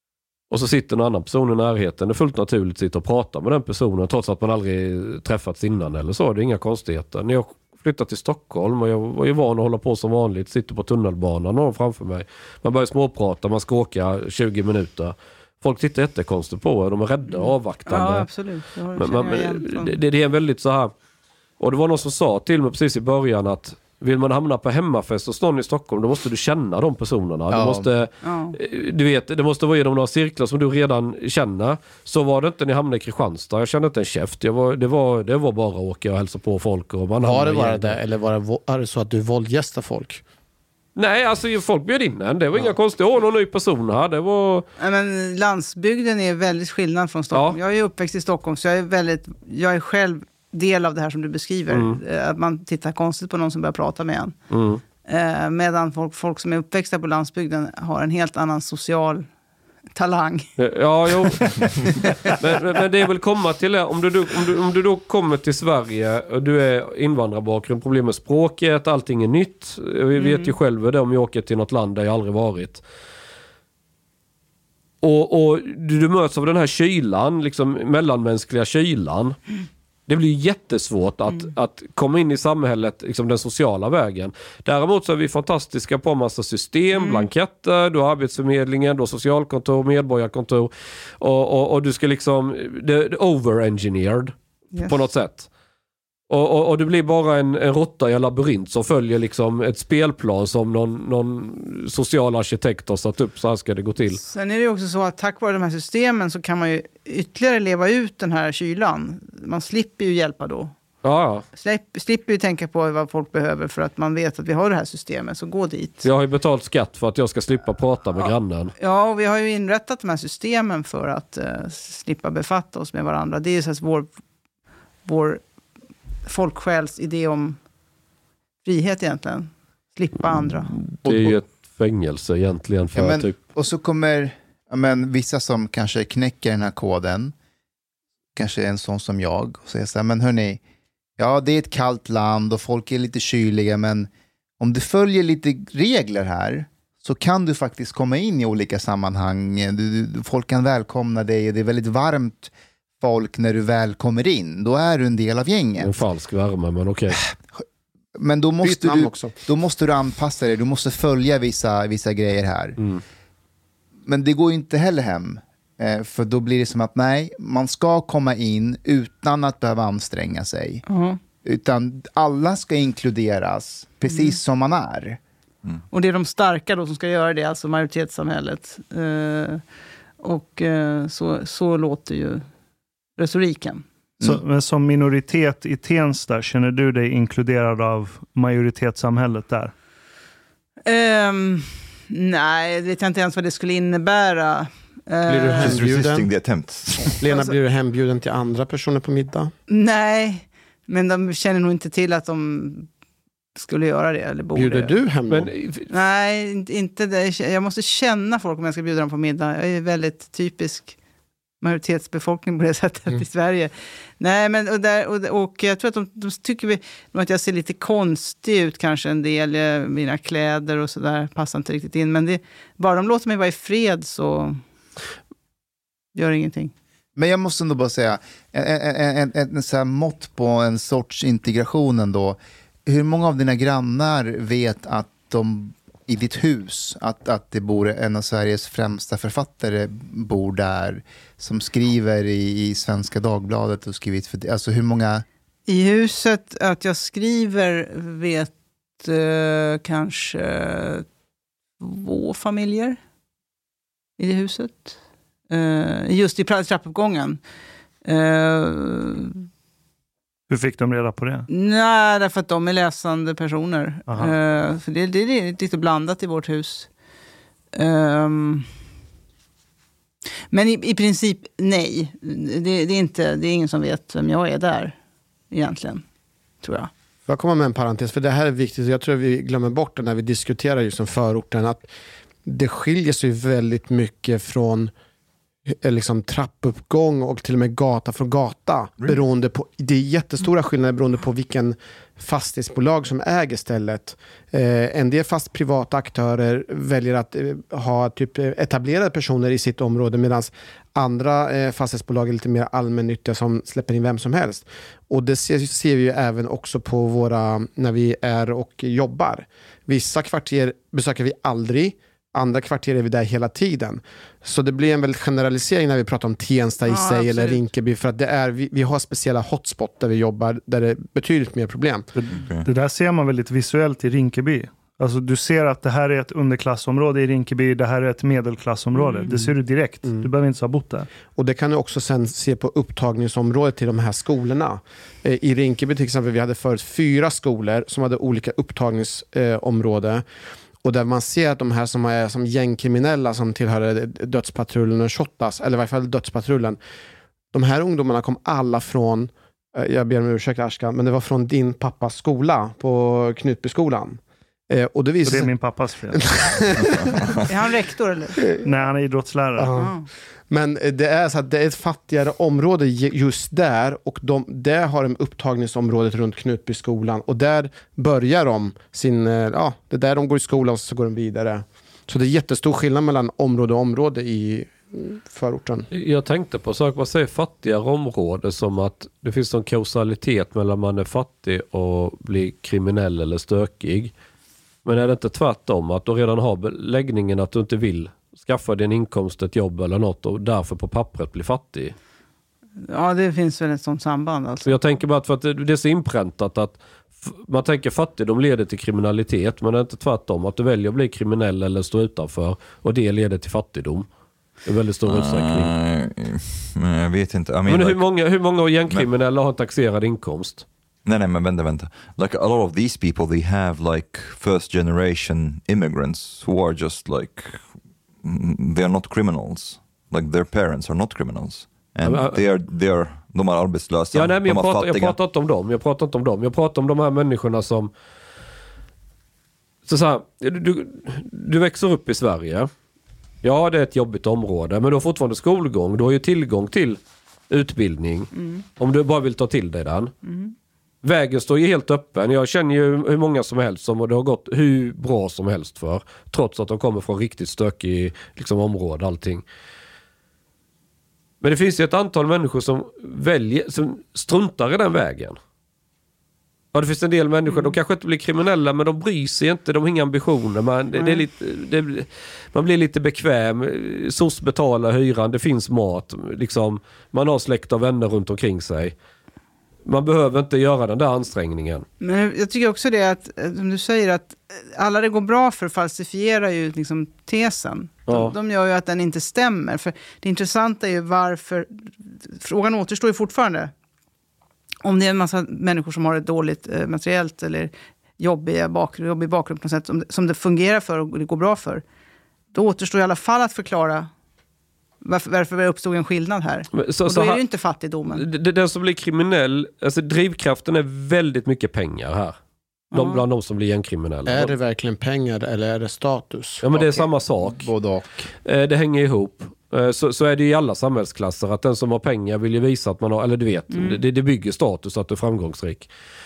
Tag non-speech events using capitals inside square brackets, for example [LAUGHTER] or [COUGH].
Och så sitter en annan person i närheten. Det är fullt naturligt att sitta och prata med den personen trots att man aldrig träffats innan eller så. Det är inga konstigheter. När jag flyttade till Stockholm och jag var ju van att hålla på som vanligt. Sitter på tunnelbanan någon framför mig. Man börjar småprata, man ska åka 20 minuter. Folk tittar jättekonstigt på en. De är rädda och avvaktande. Ja, absolut. Men, men, det, det är väldigt så här. Och det var någon som sa till mig precis i början att vill man hamna på hemmafest hos någon i Stockholm då måste du känna de personerna. Ja. Du, måste, ja. du vet, det måste vara genom några cirklar som du redan känner. Så var det inte när jag hamnade i Kristianstad. Jag kände inte en käft. Jag var, det, var, det var bara att åka och hälsa på folk. Och man var det bara det eller var det, är det så att du våldgästar folk? Nej, alltså folk bjöd in en. Det var ja. inga konstigheter. Åh, någon ny person här. Det var... Men landsbygden är väldigt skillnad från Stockholm. Ja. Jag är uppväxt i Stockholm så jag är, väldigt, jag är själv del av det här som du beskriver. Mm. Eh, att man tittar konstigt på någon som börjar prata med en. Mm. Eh, medan folk, folk som är uppväxta på landsbygden har en helt annan social talang. Ja, jo. [LAUGHS] men, men, det är väl komma till det. Om du, om, du, om du då kommer till Sverige och du är invandrarbakgrund, problem med språket, allting är nytt. Vi vet mm. ju själva det om jag åker till något land där jag aldrig varit. Och, och du, du möts av den här kylan, liksom mellanmänskliga kylan. Mm. Det blir jättesvårt att, mm. att komma in i samhället liksom den sociala vägen. Däremot så är vi fantastiska på massa system, mm. blanketter, du har Arbetsförmedlingen, du har socialkontor, medborgarkontor. Och, och, och du ska liksom, det är over-engineered yes. på något sätt. Och, och, och, det blir bara en, en råtta i en labyrint som följer liksom ett spelplan som någon, någon social arkitekt har satt upp. Så här ska det gå till. Sen är det också så att tack vare de här systemen så kan man ju ytterligare leva ut den här kylan. Man slipper ju hjälpa då. Ja, ja. slipper ju tänka på vad folk behöver för att man vet att vi har det här systemet, så gå dit. Jag har ju betalt skatt för att jag ska slippa prata med ja. grannen. Ja, och vi har ju inrättat de här systemen för att uh, slippa befatta oss med varandra. Det är ju så vår, vår folksjäls idé om frihet egentligen. Slippa andra. Det är ju ett fängelse egentligen. För ja, men, typ... Och så kommer ja, men, vissa som kanske knäcker den här koden, kanske en sån som jag, och säger så här, men hörni, ja det är ett kallt land och folk är lite kyliga, men om du följer lite regler här så kan du faktiskt komma in i olika sammanhang. Du, du, folk kan välkomna dig, det är väldigt varmt folk när du väl kommer in. Då är du en del av gänget. En falsk värme, men okej. Men då måste, du, också. då måste du anpassa dig, du måste följa vissa, vissa grejer här. Mm. Men det går ju inte heller hem. Eh, för då blir det som att nej, man ska komma in utan att behöva anstränga sig. Ja. Utan alla ska inkluderas precis Mm. som man är. Och det är de starka då som ska göra det, alltså majoritetssamhället. Eh, och eh, så, så låter ju retoriken. Så, men som minoritet i Tensta, känner du dig inkluderad av majoritetssamhället där? Ehm, nej, vet jag inte ens vad det skulle innebära. Blir du Eh, resisting hembjuden? Lena, Alltså- blir du hembjuden till andra personer på middag? nej, men de känner nog inte till att de skulle göra det. Eller borde. Bjuder du hem Men dem? Nej, inte- inte det. Jag måste känna folk om jag ska bjuda dem på middag. Jag är väldigt typisk majoritetsbefolkning på det [LAUGHS] sättet Mm. i Sverige. Nej, men och, där, och, och jag tror att de, de tycker vi, att jag ser lite konstig ut kanske en del. eh, Mina kläder och sådär passar inte riktigt in. Men det, bara de låter mig vara i fred så gör ingenting. Men jag måste ändå bara säga, en, en, en, en, mått på en sorts integration ändå. Hur många av dina grannar vet att de i ditt hus, att, att det bor en av Sveriges främsta författare bor där, som skriver i, i Svenska Dagbladet och skrivit för Alltså hur många... I huset, att jag skriver vet eh, kanske två familjer i det huset. Eh, just i trappuppgången. Eh, hur fick de reda på det? nej, därför att de är läsande personer. Eh, för det, det är lite blandat i vårt hus. Ehm, men i, i princip nej. Det, det, är inte, det är ingen som vet vem jag är där egentligen, tror jag. Får jag komma med en parentes? För det här är viktigt. Jag tror vi glömmer bort det när vi diskuterar just om förorten. Att det skiljer sig väldigt mycket från eh, liksom, trappuppgång och till och med gata från gata. Beroende på, det är jättestora skillnader beroende på vilken fastighetsbolag som äger stället. Eh, en del fast privata aktörer väljer att eh, ha typ eh, etablerade personer i sitt område medan andra eh, fastighetsbolag är lite mer allmännyttiga som släpper in vem som helst. Och det ser, ser vi ju även också på våra, när vi är och jobbar. Vissa kvarter besöker vi aldrig, andra kvarter är vi där hela tiden. Så det blir en väldigt generalisering när vi pratar om Tensta i Ja, sig eller absolut. Rinkeby. För att det är, vi, vi har speciella hotspot där vi jobbar där det är betydligt mer problem. Det där ser man väldigt visuellt i Rinkeby. Alltså du ser att det här är ett underklassområde i Rinkeby, det här är ett medelklassområde. Det ser du direkt. Du behöver inte ha bott där. Och det kan du också sen se på upptagningsområdet till de här skolorna. Eh, I Rinkeby till exempel, vi hade förut fyra skolor som hade olika upptagningsområde. Och där man ser att de här som är som gängkriminella som tillhör dödspatrullen och Shottaz, eller i varje fall dödspatrullen. De här ungdomarna kom alla från, eh, jag ber om ursäkt Ashkan, men det var från din pappas skola på Knutbyskolan. Eh, Och det visar det är min pappas fel. [LAUGHS] Är han rektor eller? Nej, han är idrottslärare. Ja. Ah. Men eh, det är så att det är ett fattigare område ju- just där och de, där har de upptagningsområdet runt Knutbyskolan och där börjar de sin, eh, ja, det är där de går i skolan och så går de vidare. Så det är jättestor skillnad mellan område och område i mm, förorten. Jag tänkte på sak, man säger fattigare område som att det finns en kausalitet mellan man är fattig och blir kriminell eller stökig. Men är det inte tvärtom att du redan har beläggningen att du inte vill skaffa dig en inkomst, ett jobb eller något och därför på pappret blir fattig? Ja, det finns väl ett sånt samband. Alltså. Så jag tänker bara att, för att det är så inpräntat att man tänker fattigdom leder till kriminalitet men det är inte tvärtom. Att du väljer att bli kriminell eller stå utanför och det leder till fattigdom. I väldigt stor utsträckning. Nej, men jag vet inte. I mean, Men hur like- många, hur många gängkriminella har en taxerad inkomst? Nej, nej, men vänta, vänta. Like a lot of these people, they have like first generation immigrants who are just like, mm, they are not criminals. Like their parents are not criminals. And Ja, men- they are, they are, de är arbetslösa, Ja, nej, men de jag, är pratar, jag pratar inte om dem. Jag pratar inte om dem. Jag pratar om de här människorna som... Så så här, du, du växer upp i Sverige. Ja, det är ett jobbigt område, men du har fortfarande skolgång. Du har ju tillgång till utbildning. Om du bara vill ta till dig den. Vägen står ju helt öppen. Jag känner ju hur många som helst som det har gått hur bra som helst för. Trots att de kommer från riktigt stökig liksom, område allting. Men det finns ju ett antal människor som väljer, som struntar i den vägen. Ja, det finns en del människor, de kanske inte blir kriminella men de bryr sig inte, de har inga ambitioner. Man, det, det är lite, det, man blir lite bekväm, SOS betalar hyran, det finns mat, liksom, man har släkt och vänner runt omkring sig. Man behöver inte göra den där ansträngningen. Men jag tycker också det att, eh, som du säger, att alla det går bra för falsifierar ju liksom tesen. Ja. De, de gör ju att den inte stämmer. För det intressanta är ju varför, frågan återstår ju fortfarande. Om det är en massa människor som har ett dåligt eh, materiellt eller jobbiga bakgrund, jobbig bakgrund på något sätt, som, som det fungerar för och det går bra för. Då återstår i alla fall att förklara varför, varför uppstod en skillnad här. Så- och så då är det ju inte fattigdomen. Den som blir kriminell, alltså drivkraften är väldigt mycket pengar här. De. Bland de som blir gängkriminella. Är det verkligen pengar eller är det status? Ja men det är samma sak. Både och. Eh, Det hänger ihop. Eh, Så, så är det i alla samhällsklasser att den som har pengar vill ju visa att man har, eller du vet, Mm. det, det bygger status att du är framgångsrik.